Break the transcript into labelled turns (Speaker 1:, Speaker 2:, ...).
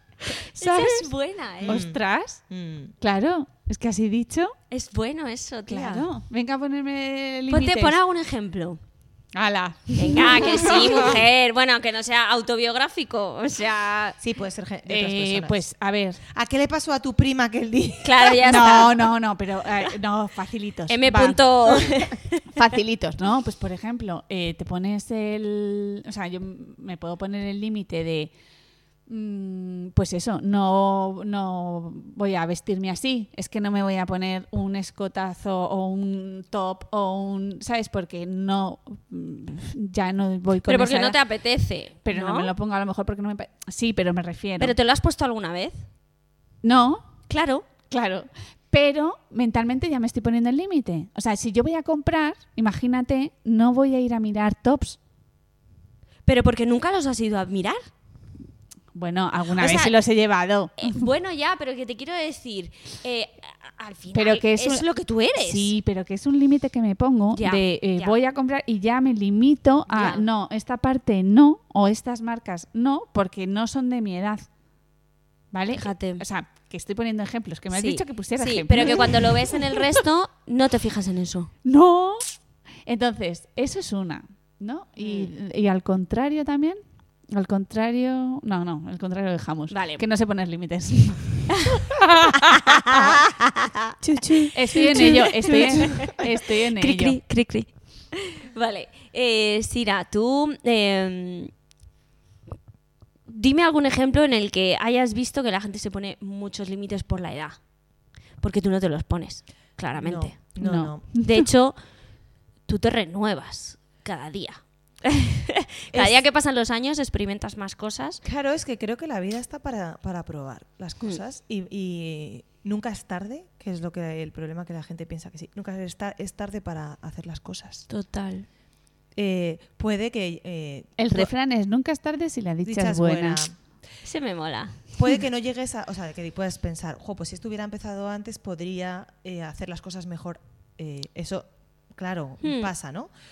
Speaker 1: Esa
Speaker 2: ¿Sabes?
Speaker 1: es buena,
Speaker 2: Mm.
Speaker 1: ¿eh?
Speaker 2: Ostras.
Speaker 3: Mm.
Speaker 2: Claro, es que así dicho,
Speaker 1: Es bueno eso, tía.
Speaker 2: claro. Venga a ponerme límites.
Speaker 1: Ponte, pon algún ejemplo.
Speaker 2: Ala.
Speaker 1: Venga, que sí, mujer. Bueno, que no sea autobiográfico. O sea.
Speaker 3: Sí, puede ser gen- de otras
Speaker 2: Eh,
Speaker 3: personas.
Speaker 2: pues a ver.
Speaker 3: ¿A qué le pasó a tu prima aquel día?
Speaker 1: Claro, ya está.
Speaker 2: no, no, no, pero eh, no, facilitos.
Speaker 1: M.
Speaker 2: Va.
Speaker 1: Punto.
Speaker 2: Facilitos, ¿no? Pues por ejemplo, eh, te pones el. O sea, yo me puedo poner el límite de. mm, Pues eso, no, no voy a vestirme así. Es que no me voy a poner un escotazo o un top o un. ¿Sabes? Porque no. mm, Ya no voy con
Speaker 1: Pero porque
Speaker 2: esa
Speaker 1: no
Speaker 2: edad.
Speaker 1: te apetece.
Speaker 2: Pero ¿no? me lo pongo a lo mejor porque no me. pa- Sí, pero me refiero.
Speaker 1: Pero te lo has puesto alguna vez.
Speaker 2: No,
Speaker 1: Claro.
Speaker 2: Claro. Pero mentalmente ya me estoy poniendo el límite. O sea, si yo voy a comprar, imagínate, no voy a ir a mirar tops.
Speaker 1: Pero porque nunca los has ido a mirar.
Speaker 2: Bueno, alguna
Speaker 1: O
Speaker 2: vez
Speaker 1: sea,
Speaker 2: se los he llevado.
Speaker 1: Eh, bueno, ya, pero que te quiero decir, eh, a- al final
Speaker 2: Pero que es
Speaker 1: es,
Speaker 2: un-
Speaker 1: lo que tú eres.
Speaker 2: Sí, pero que es un límite que me pongo
Speaker 1: Ya,
Speaker 2: de eh,
Speaker 1: ya.
Speaker 2: voy a comprar y ya me limito a
Speaker 1: Ya.
Speaker 2: no, esta parte no o estas marcas no porque no son de mi edad. ¿Vale?
Speaker 1: Fíjate.
Speaker 2: O sea, que estoy poniendo ejemplos, que me has
Speaker 1: Sí,
Speaker 2: dicho que pusiera
Speaker 1: sí,
Speaker 2: ejemplos.
Speaker 1: Eh, pero que cuando lo ves en el resto, no te fijas en eso.
Speaker 2: No. Entonces, eso es una, ¿no? Y, y al contrario también, al contrario, no, no, al contrario lo dejamos.
Speaker 1: Vale.
Speaker 2: Que no se poner límites.
Speaker 4: Chuchu.
Speaker 2: Estoy en ello, estoy en, estoy en
Speaker 1: Cri,
Speaker 2: ello.
Speaker 1: cri, cri, cri. Vale. Eh, Sira, tú. eh, dime algún ejemplo en el que hayas visto que la gente se pone muchos límites por la edad. Porque tú no te los pones, claramente.
Speaker 3: No, no,
Speaker 2: No.
Speaker 3: no.
Speaker 1: De hecho, tú te renuevas cada día. cada
Speaker 3: Es-
Speaker 1: día que pasan los años experimentas más cosas.
Speaker 3: Claro, es que creo que la vida está para, para probar las cosas y, y nunca es tarde, que es lo que el problema que la gente piensa que sí. Nunca es, ta- es tarde para hacer las cosas.
Speaker 1: Total.
Speaker 3: Eh, puede que eh,
Speaker 2: El
Speaker 3: no-
Speaker 2: refrán es nunca es tarde si la dicha,
Speaker 3: dicha
Speaker 2: es
Speaker 3: es
Speaker 2: buena.
Speaker 1: Se me mola.
Speaker 3: Puede que no llegues a, o sea, que puedas pensar, jo, pues si esto hubiera empezado antes podría eh, hacer las cosas mejor. Eh, eso, claro,
Speaker 1: Hmm.
Speaker 3: pasa, ¿no?